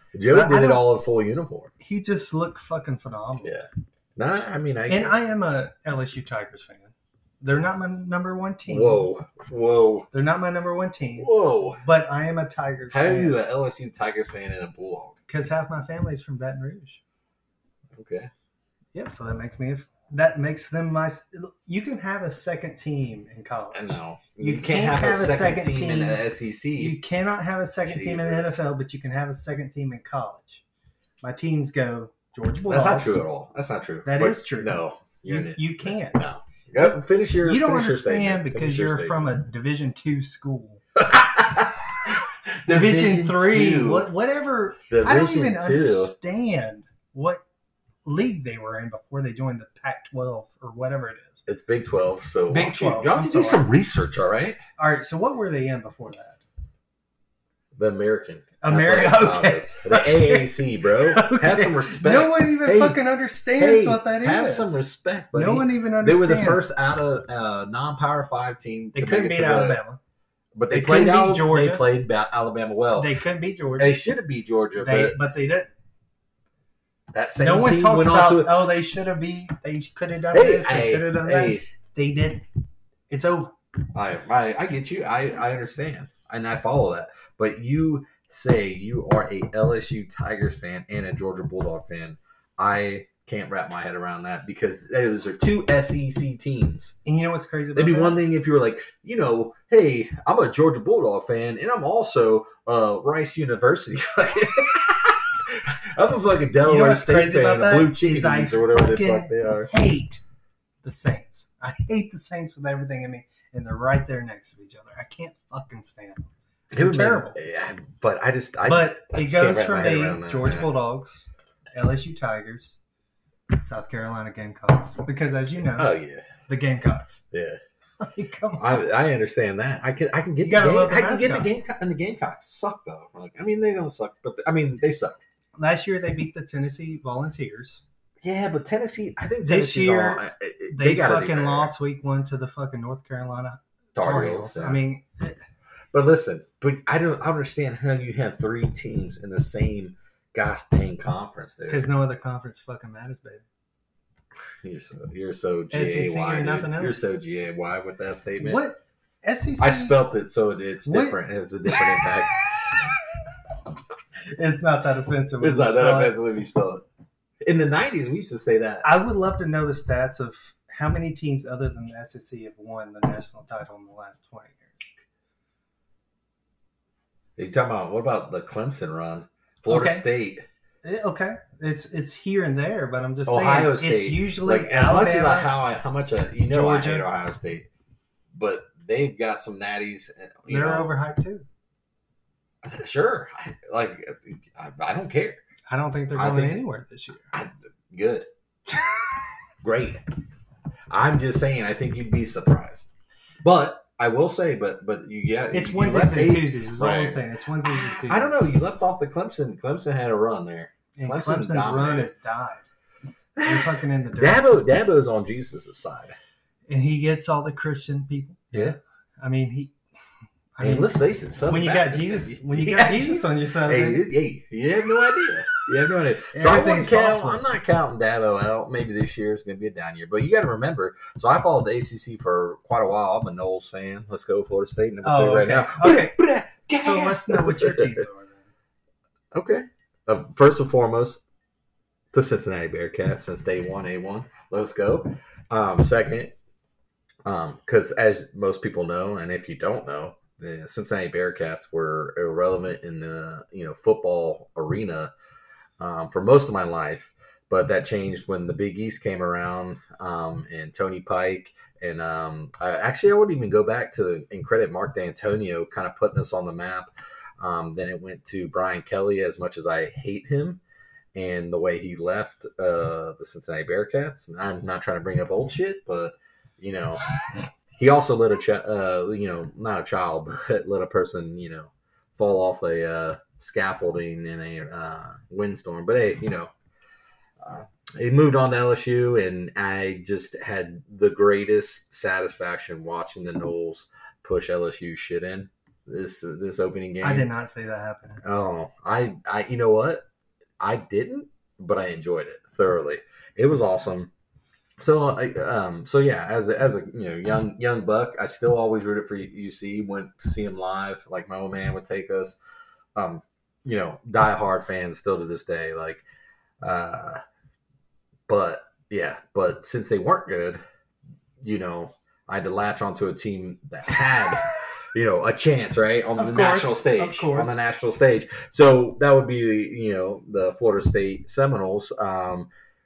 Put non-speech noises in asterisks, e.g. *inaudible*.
Joe did it all in full uniform. he just looked fucking phenomenal. Yeah. Nah, I mean, I. And I am a LSU Tigers fan. They're not my number one team. whoa, whoa, They're not my number one team, whoa! but I am a Tigers How are you a LSU Tigers fan and a Bulldog? because half my family's from Baton Rouge. Okay. Yeah, so that makes me that makes them my. You can have a second team in college. I know You you, can't can't, have, have a a second, second team, in the SEC. You cannot have a second team in the NFL, but you can have a second team in college. My teams go Georgia Bulldogs. That's not true at all. That's not true. That That is true. No, you're You, can't. no. Go, finish your. You don't understand because your you're from a. Division two school. *laughs* Division, three, two. what, whatever. Division I don't even two. understand what league they were in before they joined the Pac-12 or whatever it is. It's Big Twelve. So Big why don't you- 12, You have to do some research. All right. All right, so what were they in before that? The American. American. *laughs* Okay. Conference. The AAC, bro. *laughs* Okay. Have some respect. No one even Hey, fucking understands hey, what that is. have some respect, buddy. no one even understands. they were the first out of uh, non-power five team They to couldn't beat to the, Alabama. But they, They played Alabama. Georgia. They played Alabama well. They, They couldn't beat Georgia. They should have beat Georgia, They, but but they didn't. That same No one team talks went about. on to. Oh, they should have beat. They could have done Hey, this. They could have done that. They did. It's over. I, I, I get you. I, I understand, and I follow that. But you say you are a LSU Tigers fan and a Georgia Bulldog fan. I can't wrap my head around that because those are two SEC teams. And you know what's crazy? About It'd be that? one thing if you were like, you know, hey, I'm a Georgia Bulldog fan, and I'm also a Rice University. *laughs* I'm a fucking Delaware what's State fan, about that? Blue cheese or whatever the fuck they are. hate the Saints. I hate the Saints with everything in me, and they're right there next to each other. I can't fucking stand them. They're It would be- terrible. yeah, but I just, I, but I it just can't goes from head being Georgia. Bulldogs, LSU Tigers, South Carolina Gamecocks. Because as you know, Oh yeah, the Gamecocks. *laughs* yeah. I come on. I, I understand that. I can I can get You the game, I can get the mascot. game and the Gamecocks suck though. Like I mean they don't suck, but I mean they suck. Last year they beat the Tennessee Volunteers. Yeah, but Tennessee, I think This Tennessee's year, all- I- They, fucking lost week one to the fucking North Carolina Tar Heels, yeah. I mean, But listen, but I don't understand how you have three teams in the same gosh dang conference, dude. because no other conference fucking matters, baby. You're so you're so SEC G A or Y. nothing else. You're so G A Y with that statement. What SEC? I spelt it so it's What- different. It has a different impact. *laughs* it's not that offensive. It's not that offensive if you spell it. In the '90s, we used to say that. I would love to know the stats of how many teams other than the SEC have won the national title in the last 20 years. You talking about what about the Clemson run? Florida Okay. State. Eh, Okay, it's it's here and there, but I'm just Ohio saying State. it's usually Like as much as I, how I, how much I, you know Georgia. I hate Ohio State, but they've got some natties. uh, You they're know, overhyped too. Sure. I, like I, I don't care. I don't think they're going think- anywhere this year. I, good, great. I'm just saying. I think you'd be surprised, but I will say, but but you yeah, It's you Wednesdays left and eight- Tuesdays. Is all I'm saying. It's Wednesdays and Tuesdays. I don't know. You left off the Clemson. Clemson had a run there. And Clemson Clemson's run dominated. has died. They're fucking in the dirt. Dabo Dabo's on Jesus' side. and he gets all the Christian people. Yeah. I mean, he. I mean, let's face it. Southern when you got Jesus, baby. when you You *laughs* got Jesus on your side, hey, you- hey, you have no idea. You have no idea. So I wouldn't Everything's count. possible. I'm not counting Dabo out. Maybe this year is going to be a down year, but you got to remember. So I followed the ACC for quite a while. I'm a Noles fan. Let's go Florida State number Oh, three right okay. now. Okay. so let's know what your are. *laughs* Then. Okay. Uh, first and foremost, the Cincinnati Bearcats since day one, A one. Let's go. Um, second, because as most people know, and if you don't know, the Cincinnati Bearcats were irrelevant in the you know football arena um, for most of my life. But that changed when the Big East came around, um, and Tony Pike, and um, I, actually I wouldn't even go back to and credit Mark Dantonio kind of putting us on the map. Um, then it went to Brian Kelly, as much as I hate him and the way he left uh, the Cincinnati Bearcats. I'm not trying to bring up old shit, but you know, he also let a child, uh, you know, not a child, *laughs* but let a person, you know, fall off a uh, scaffolding in a uh, windstorm. But hey, you know, uh, he moved on to LSU, and I just had the greatest satisfaction watching the Noles push LSU shit in this this opening game. I did not see that happening. Oh, I, I, you know what? I didn't, but I enjoyed it thoroughly. It was awesome. So, I, um, so yeah, as a, as a you know young young buck, I still always rooted for UC. Went to see him live, like my old man would take us. Um, you know, die hard fans still to this day. Like, uh, but yeah, but since they weren't good, you know, I had to latch onto a team that had *laughs* you know a chance right on Of the course, national stage on the national stage so that would be you know the florida state seminoles um,